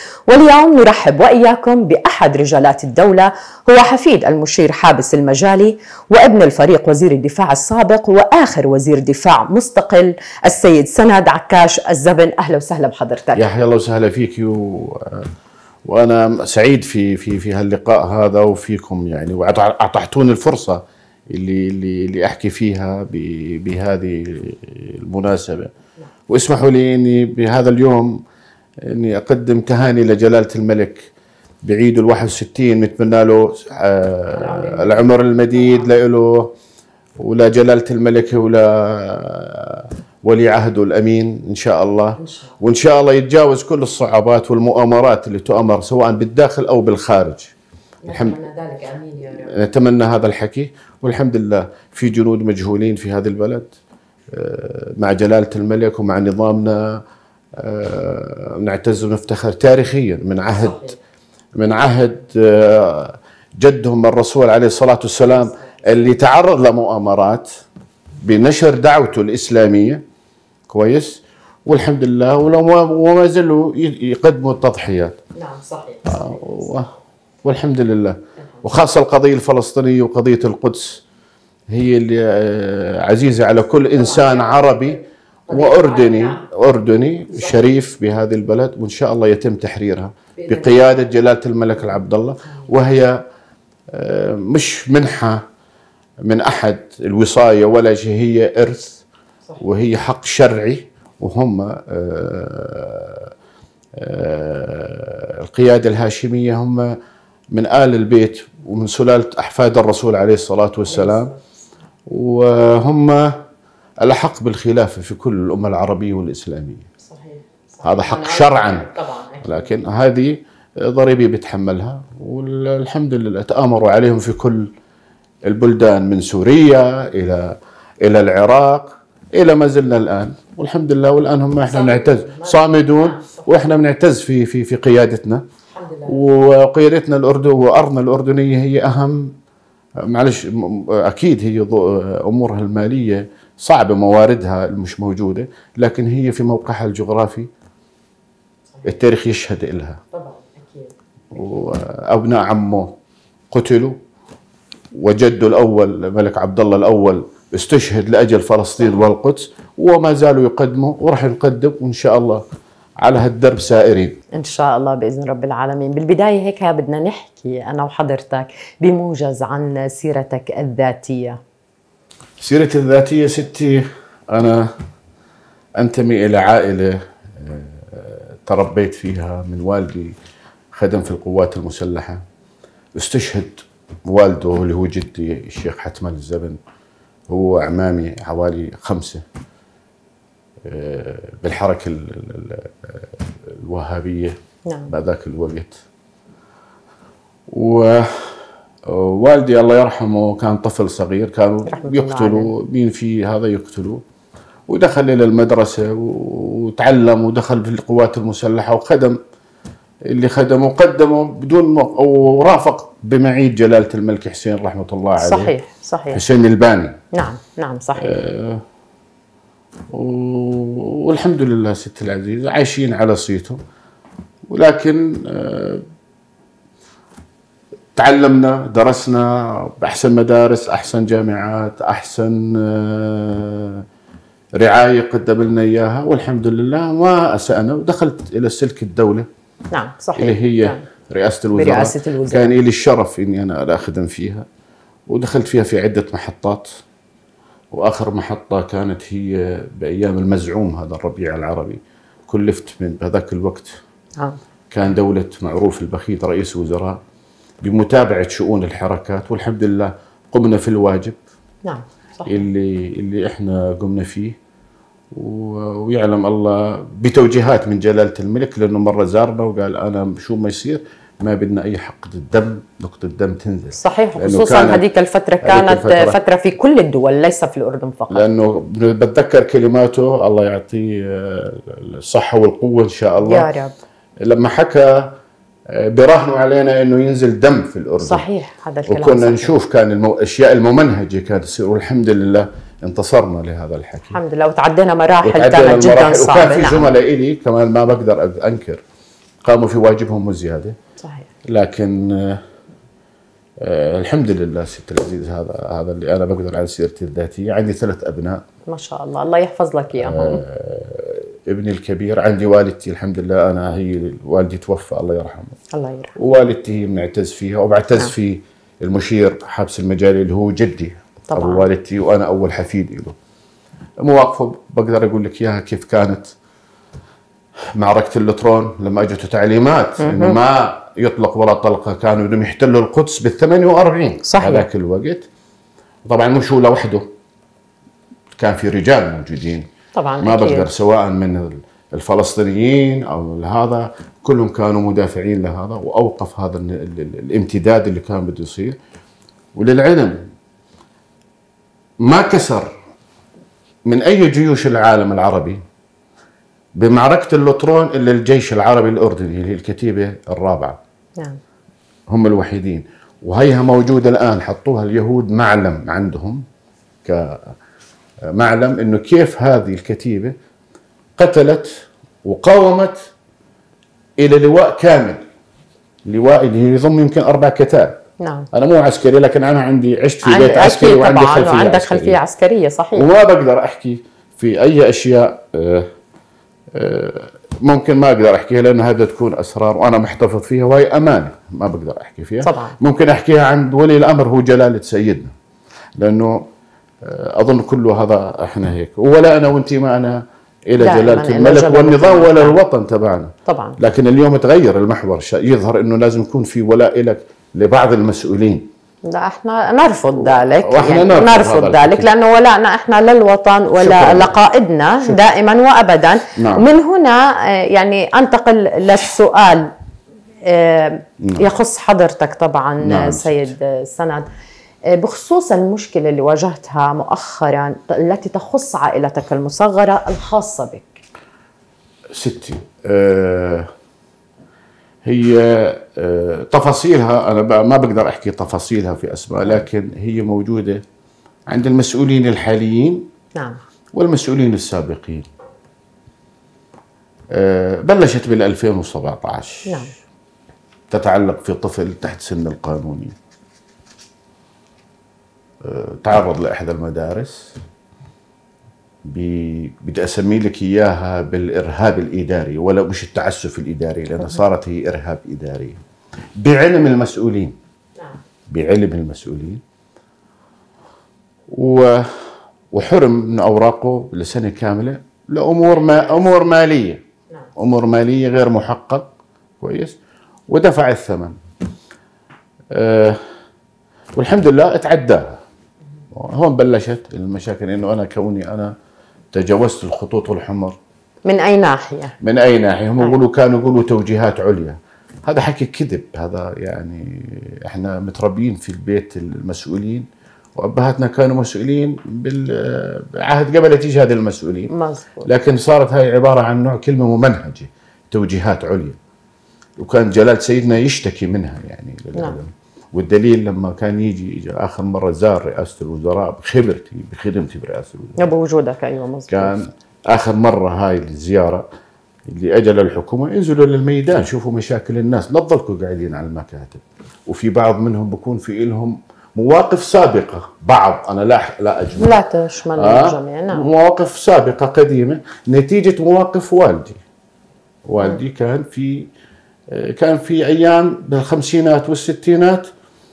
واليوم نرحب وإياكم بأحد رجالات الدولة هو حفيد المشير حابس المجالي وابن الفريق وزير الدفاع السابق وآخر وزير دفاع مستقل السيد سند عكاش الزبن. أهلا وسهلا بحضرتك. يا حيا الله وسهلا فيك و... وأنا سعيد في في في هاللقاء هذا وفيكم يعني واعطيتوني الفرصة اللي اللي اللي أحكي فيها بهذه المناسبة. واسمحوا لي إني بهذا اليوم إني أقدم تهاني لجلالة الملك بعيد ال 61 نتمنى له آه العمر المديد له ولجلاله الملك ولا ولي عهده الأمين إن شاء الله. وإن شاء الله يتجاوز كل الصعوبات والمؤامرات اللي تؤمر سواء بالداخل أو بالخارج. الحمد ذلك أمين يا رب. نتمنى هذا الحكي والحمد لله في جنود مجهولين في هذا البلد آه، مع جلالة الملك ومع نظامنا آه، نعتز ونفتخر تاريخيا من عهد من عهد آه، جدهم الرسول عليه الصلاة والسلام اللي تعرض لمؤامرات بنشر دعوته الإسلامية. كويس؟ والحمد لله وما زالوا يقدموا التضحيات. نعم صحيح, صحيح. والحمد لله. وخاصة القضية الفلسطينية وقضية القدس هي اللي آه، عزيزة على كل إنسان عربي وأردني أردني شريف بهذه البلد وإن شاء الله يتم تحريرها بقيادة جلالة الملك العبد الله وهي آه، مش منحة من أحد الوصاية ولا شيء هي إرث وهي حق شرعي. وهم آه، القيادة الهاشمية هم من آل البيت ومن سلالة أحفاد الرسول عليه الصلاة والسلام. وهم الأحق بالخلافة في كل الأمة العربية والإسلامية. صحيح, صحيح. هذا حق شرعا. طبعا لكن هذه ضريبة بيتحملها والحمد لله تآمروا عليهم في كل البلدان من سوريا إلى إلى العراق إلى ما زلنا الآن. والحمد لله والآن هم إحنا بنعتز صامدون نعم، وإحنا بنعتز في في في قيادتنا. وقيادتنا الأردن وأرضنا الأردنية هي أهم. معلش أكيد هي أمورها المالية صعبة مواردها مش موجودة لكن هي في موقعها الجغرافي التاريخ يشهد لها طبعا أكيد. وأبناء عمه قتلوا. وجده الأول ملك عبد الله الأول استشهد لأجل فلسطين والقدس وما زالوا يقدموا وراح نقدم وإن شاء الله على هالدرب سائرين. إن شاء الله بإذن رب العالمين. بالبداية هيك بدنا نحكي أنا وحضرتك بموجز عن سيرتك الذاتية. سيرتي الذاتية ستي أنا انتمي إلى عائلة آه، تربيت فيها من والدي خدم في القوات المسلحة. استشهد والده اللي هو جدي الشيخ حتمل الزبن. هو عمامي حوالي خمسة. بالحركة الوهابية. نعم. بذاك الوقت. ووالدي الله يرحمه كان طفل صغير كانوا يقتلوا مين في هذا يقتلوا. ودخل إلى المدرسة وتعلم ودخل في القوات المسلحة وخدم. اللي خدمه قدمه بدون ورافق بمعيد جلالة الملك حسين رحمة الله عليه. صحيح صحيح. حسين الباني. نعم نعم صحيح. آه والحمد لله ست العزيز عايشين على صيته ولكن آه، تعلمنا درسنا بأحسن مدارس أحسن جامعات أحسن آه، رعاية قدم لنا إياها. والحمد لله ما أسأنا ودخلت إلى سلك الدولة. نعم صحيح. اللي هي نعم. رئاسة الوزراء. برئاسة الوزراء. كان لي الشرف إني أنا أخدم فيها. ودخلت فيها في عدة محطات. وآخر محطة كانت هي بأيام المزعوم هذا الربيع العربي كلفت من بهذاك الوقت آه. كان دولة معروف البخيت رئيس وزراء بمتابعة شؤون الحركات والحمد لله قمنا في الواجب نعم صحيح. اللي اللي إحنا قمنا فيه ويعلم الله بتوجيهات من جلالة الملك لأنه مرة زارنا وقال أنا شو ما يصير ما بدنا أي حقة الدم نقطة الدم تنزل. صحيح خصوصا هذيك الفترة كانت الفترة. فترة في كل الدول ليس في الأردن فقط. لأنه بتذكر كلماته الله يعطيه الصحة والقوة إن شاء الله. يا رب. لما حكى آه، براهنوا علينا إنه ينزل دم في الأردن. صحيح هذا الكلام وكنا صحيح. نشوف كان المو... الاشياء الممنهجة كانت تصير والحمد لله انتصرنا لهذا الحكي. الحمد لله وتعدينا مراحل وتعدينا كانت جدا صعبه وكان في نعم. زملاء إلي كمان ما بقدر أنكر قاموا في واجبهم وزياده لكن آه، آه، الحمد لله ست العزيز هذا هذا اللي أنا بقدر عن سيرتي الذاتية. عندي ثلاث أبناء. ما شاء الله الله يحفظ لك اياهم ابني الكبير عندي والدتي الحمد لله أنا هي والدي توفى الله يرحمه. الله يرحمه. ووالدتي بنعتز فيها وبعتز نعم. في المشير حبس المجالي اللي هو جدي طبعاً. ابو والدتي وأنا أول حفيد له. مواقفه بقدر أقول لك إياها كيف كانت. معركة اللترون لما اجت تعليمات إنه ما يطلق ولا طلقة كانوا بدهم يحتلوا القدس بال 48 صحيح. هذاك الوقت طبعا مش هو لوحده كان في رجال موجودين طبعا ما أكيد. بقدر سواء من الفلسطينيين أو هذا كلهم كانوا مدافعين لهذا وأوقف هذا ال- ال- ال- الامتداد اللي كان بده يصير وللعلم ما كسر من أي جيوش العالم العربي بمعركة اللطرون الا الجيش العربي الأردني اللي هي الكتيبة الرابعة. نعم. هم الوحيدين. وهيها موجودة الآن حطوها اليهود معلم عندهم كمعلم إنه كيف هذه الكتيبة قتلت وقاومت إلى لواء كامل. لواء اللي يضم يمكن أربع كتاب نعم. أنا مو عسكري لكن أنا عندي عشت في بيت عسكري وعندي خلفية وعندك عسكرية. خلفية عسكرية صحيح. وما بقدر أحكي في أي أشياء آه، آه، ممكن ما أقدر أحكيها لأن هذا تكون أسرار وأنا محتفظ فيها وهي أمانة. ما بقدر أحكي فيها. طبعاً. ممكن أحكيها عند ولي الأمر هو جلالة سيدنا. لأنه آه، أظن كله هذا إحنا هيك. ولا أنا وانت معنا إلى جلالة الملك والنظام. ولا. الوطن تبعنا. طبعا. لكن اليوم تغير المحور. يظهر إنه لازم يكون في ولاء لك لبعض المسؤولين. لا إحنا نرفض ذلك يعني نرفض نرفض ذلك. لأنه ولاءنا إحنا للوطن ولا شكراً. لقائدنا دائما وابدا نعم. من هنا آه، يعني أنتقل للسؤال آه، يخص حضرتك طبعا نعم. آه، سيد سند بخصوص المشكلة اللي واجهتها مؤخرا التي تخص عائلتك المصغرة الخاصة بك ستي آه هي تفاصيلها أنا ما بقدر أحكي تفاصيلها في أسماء لكن هي موجودة عند المسؤولين الحاليين نعم. والمسؤولين السابقين. آه بلشت بال 2017 نعم. تتعلق في طفل تحت سن القانوني. آه، تعرض لإحدى المدارس. بدي أسمي لك إياها بالإرهاب الإداري ولا مش التعسف الإداري لأنها صارت هي إرهاب إداري. بعلم المسؤولين. نعم. بعلم المسؤولين. و وحرم من أوراقه لسنة كاملة لأمور ما أمور مالية. نعم. أمور مالية غير محقق. كويس. ودفع الثمن. آه والحمد لله اتعداها. هون بلشت المشاكل إنه أنا كوني أنا تجاوزت الخطوط الحمر من أي ناحية؟ من أي ناحية؟ هم. يقولوا كانوا يقولوا توجيهات عليا. هذا حكي كذب. هذا يعني إحنا متربيين في البيت المسؤولين وأبهاتنا كانوا مسؤولين بال- بعهد قبل تيجي هذه المسؤولين. مزبوط لكن صارت هاي عبارة عن نوع كلمة ممنهجه توجيهات عليا. وكان جلال سيدنا يشتكي منها يعني للعلم نعم. والدليل لما كان يجي, يجي آخر مرة زار رئاسة الوزراء بخبرتي بخدمتي برئاسة الوزراء. بوجودك أيوه مزبوط كان آخر مرة هاي الزيارة اللي اجى للحكومه انزلوا للميدان شوفوا مشاكل الناس. لا تضلكم قاعدين على المكاتب. وفي بعض منهم بكون في لهم مواقف سابقة. بعض أنا لا لا أجمع. لا تشمل آه، الجميع نعم. مواقف سابقة قديمة. نتيجة مواقف والدي. والدي كان في كان في أيام بالخمسينات والستينات